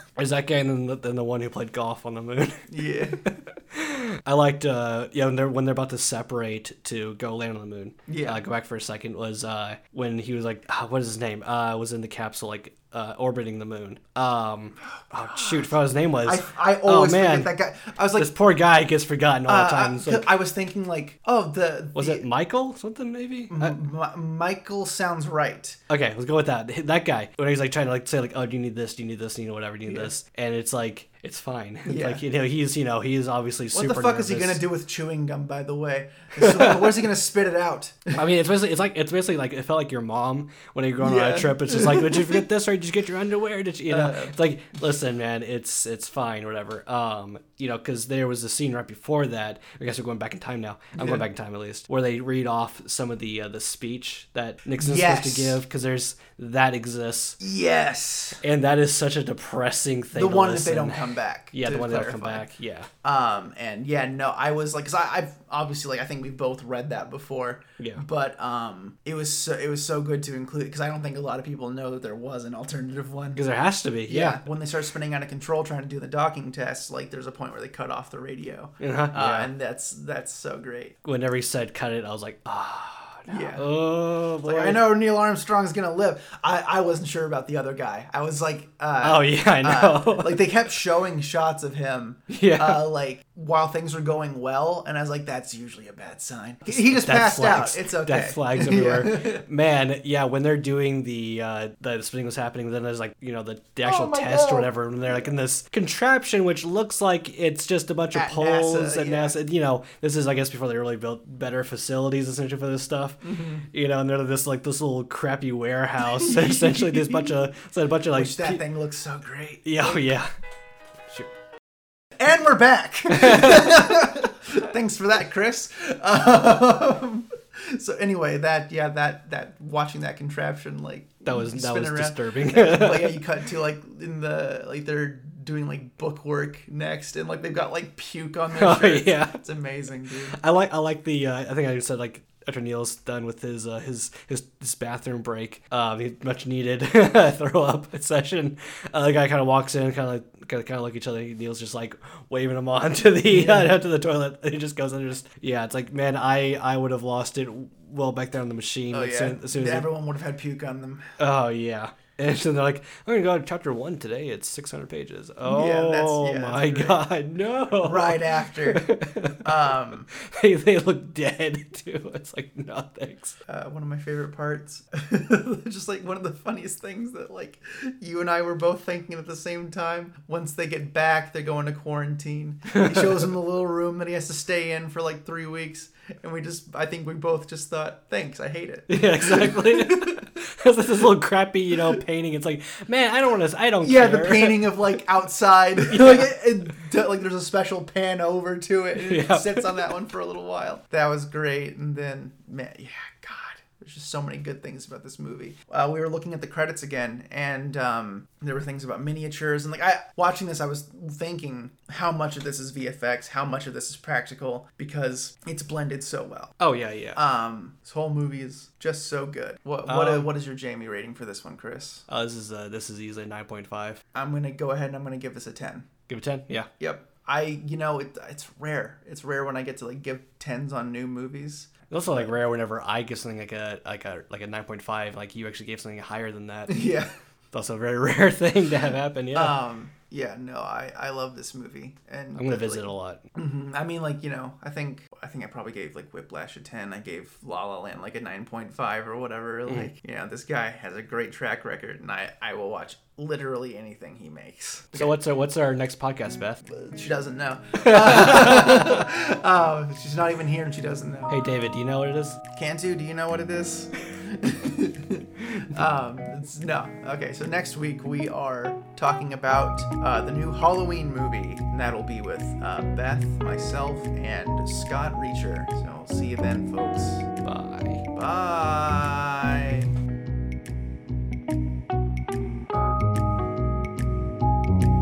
there's that guy, and then the, then the one who played golf on the moon. yeah. I liked, uh, yeah, when they're when they're about to separate to go land on the moon. Yeah. uh, go back for a second. Was uh, when he was like, ah, what is his name? Uh, was in the capsule like uh, orbiting the moon. Um, oh shoot, I forgot what his name was. I, I always oh man, forget that guy. I was like, this poor guy gets forgotten all uh, the time. I, It's like, I was thinking like, oh, the was the, it Michael something maybe? Mm-hmm. I- M- Michael sounds right. Okay, let's go with that. That guy when he's like trying to like say like, oh, do you need this? Do you need this? Do you need whatever? Do you need this? And it's like it's fine. It's Yeah. Like you know he's you know he is obviously What super. the fuck is he nervous. gonna do with chewing gum? By the way, where's he gonna spit it out? I mean, it's basically it's like it's basically like it felt like your mom when you're going on Yeah. a trip. It's just like, did you forget this or did you get your underwear? Did you, you know? it's like, listen, man, it's it's fine, whatever. Um, you know, because there was a scene right before that. I guess we're going back in time now. I'm going back in time at least, where they read off some of the uh, the speech that Nixon's Yes. supposed to give because there's that exists, Yes, and that is such a depressing thing. the to one if listen. they don't come back. Yeah, the to one that will come clarify. back. Yeah, Um, and yeah, no, I was like, cause I, I've obviously like I think we've both read that before. Yeah. But um, it was so it was so good to include because I don't think a lot of people know that there was an alternative one. because there has to be. Yeah. Yeah. When they start spinning out of control trying to do the docking test, like there's a point where they cut off the radio. Uh-huh, Uh, yeah. And that's that's so great. Whenever he said cut it, I was like, ah. Yeah. Oh boy! I know Neil Armstrong's gonna live. I, I wasn't sure about the other guy. I was like, uh, Oh yeah, I know. uh, like they kept showing shots of him, Yeah. uh, like while things were going well, and I was like, that's usually a bad sign. He, he just Death passed flags. out. It's okay. Death flags everywhere. Man, yeah, when they're doing the uh the spinning was happening, then there's like, you know, the, the actual Oh my test God. or whatever, and they're like in this contraption which looks like it's just a bunch At of poles NASA, and yeah. NASA you know, this is I guess before they really built better facilities essentially for this stuff. Mm-hmm. You know, and they're this like this little crappy warehouse. essentially this bunch of it's a bunch of like Which that pe- thing looks so great. Yeah, oh, yeah. Sure. And we're back. Thanks for that, Chris. Um, so anyway, that yeah, that that watching that contraption like That was that spin was around. disturbing. Like, yeah, you cut to like in the like they're doing like book work next, and like they've got like puke on their Oh, shirts. yeah. it's amazing, dude. I like I like the uh, I think I said like after Neil's done with his uh, his, his his bathroom break, um, he much needed throw up session. Uh, the guy kind of walks in, kind of like kind of look at each other. Neil's just like waving him on to the uh, to the toilet. He just goes in and just yeah. It's like man, I I would have lost it well back there on the machine. Oh as yeah, soon- as soon as it- everyone would have had puke on them. oh yeah. And so they're like, I'm gonna go to chapter one today. It's 600 pages. Oh that's- yeah, that's my great. god, no! Right after, um, they, they look dead too. It's like no thanks. uh, one of my favorite parts, just like one of the funniest things that like you and I were both thinking at the same time. Once they get back, they're going to quarantine. He shows him the little room that he has to stay in for like three weeks, and we just, I think we both just thought, thanks, I hate it. Yeah, exactly. it's like this little crappy, you know, painting. It's like, man, I don't want to. I don't. Yeah, care. the painting of like outside, like it, it, d- like there's a special pan over to it. And Yeah. It sits on that one for a little while. That was great. And then, man, yeah, God, there's just so many good things about this movie. Uh, we were looking at the credits again, and um, there were things about miniatures and like I watching this, I was thinking how much of this is VFX, how much of this is practical, because it's blended so well. Oh yeah, yeah. Um, this whole movie is just so good. What what, uh, what is your Jamie rating for this one, Chris? Uh, this is uh, this is easily nine point five. I'm gonna go ahead and I'm gonna give this a ten. Give it ten. Yeah. Yep. I you know it, it's rare. It's rare when I get to like give tens on new movies. It's also like rare whenever I give something like a like a like a nine point five. Like you actually gave something higher than that. it's Yeah. also a very rare thing to have happen. Yeah. Um. Yeah. No. I I love this movie. And I'm gonna visit a lot. Mhm. I mean, like you know, I think I think I probably gave like Whiplash a ten. I gave La La Land like a nine point five or whatever. Mm-hmm. Like you know, this guy has a great track record, and I I will watch literally anything he makes. So what's our what's our next podcast, Beth? She doesn't know. um, she's not even here, and she doesn't know. Hey David, do you know what it is? Cantu, do you know what it is? um, it's, no. Okay, so next week we are talking about uh, the new Halloween movie, and that'll be with uh, Beth, myself, and Scott Reacher. So see you then, folks. Bye. Bye.